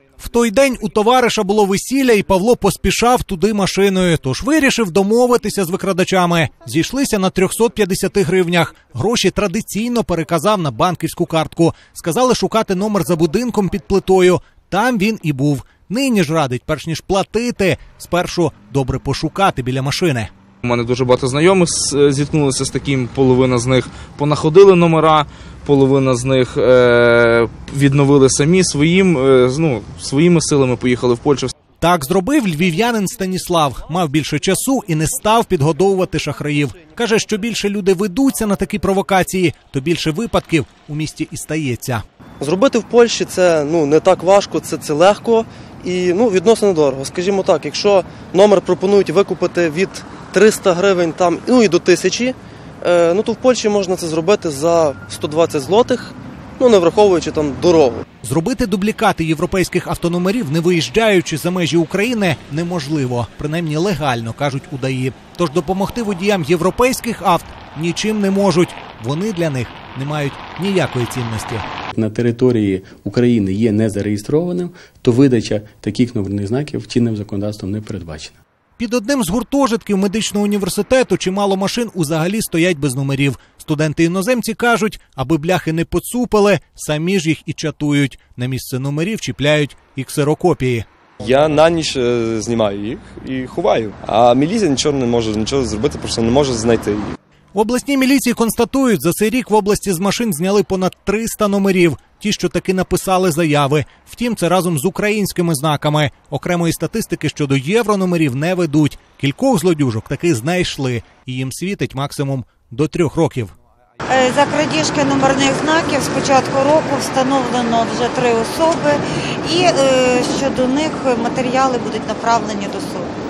В той день у товариша було весілля, і Павло поспішав туди машиною. Тож вирішив домовитися з викрадачами. Зійшлися на 350 гривнях. Гроші традиційно переказав на банківську картку. Сказали шукати номер за будинком під плитою. Там він і був. Нині ж радить, перш ніж платити, спершу добре пошукати біля машини. У мене дуже багато знайомих з- зіткнулися з таким, половина з них понаходили номера, половина з них е, відновили самі своїм, е, ну, своїми силами поїхали в Польщу. Так зробив львів'янин Станіслав. Мав більше часу і не став підгодовувати шахраїв. Каже, що більше люди ведуться на такі провокації, то більше випадків у місті і стається. Зробити в Польщі це ну не так важко, це, це легко і ну відносно недорого. Скажімо так, якщо номер пропонують викупити від 300 гривень там ну і до 1000, е, ну то в Польщі можна це зробити за 120 злотих, ну не враховуючи там дорогу. Зробити дублікати європейських автономерів, не виїжджаючи за межі України, неможливо, принаймні легально кажуть удаї. Тож допомогти водіям європейських авт нічим не можуть. Вони для них не мають ніякої цінності. на території України є незареєстрованим, то видача таких номерних знаків чинним законодавством не передбачена. Під одним з гуртожитків медичного університету чимало машин узагалі стоять без номерів. Студенти іноземці кажуть, аби бляхи не поцупили, самі ж їх і чатують. На місце номерів чіпляють і ксерокопії. Я на ніч е, знімаю їх і ховаю. А міліція нічого не може нічого зробити, просто не може знайти їх. В обласній міліції констатують, за цей рік в області з машин зняли понад 300 номерів. Ті, що таки написали заяви. Втім, це разом з українськими знаками. Окремої статистики щодо єврономерів не ведуть. Кількох злодюжок таки знайшли, і їм світить максимум до трьох років. Е, За крадіжки номерних знаків з початку року встановлено вже три особи, і е, щодо них матеріали будуть направлені до суду.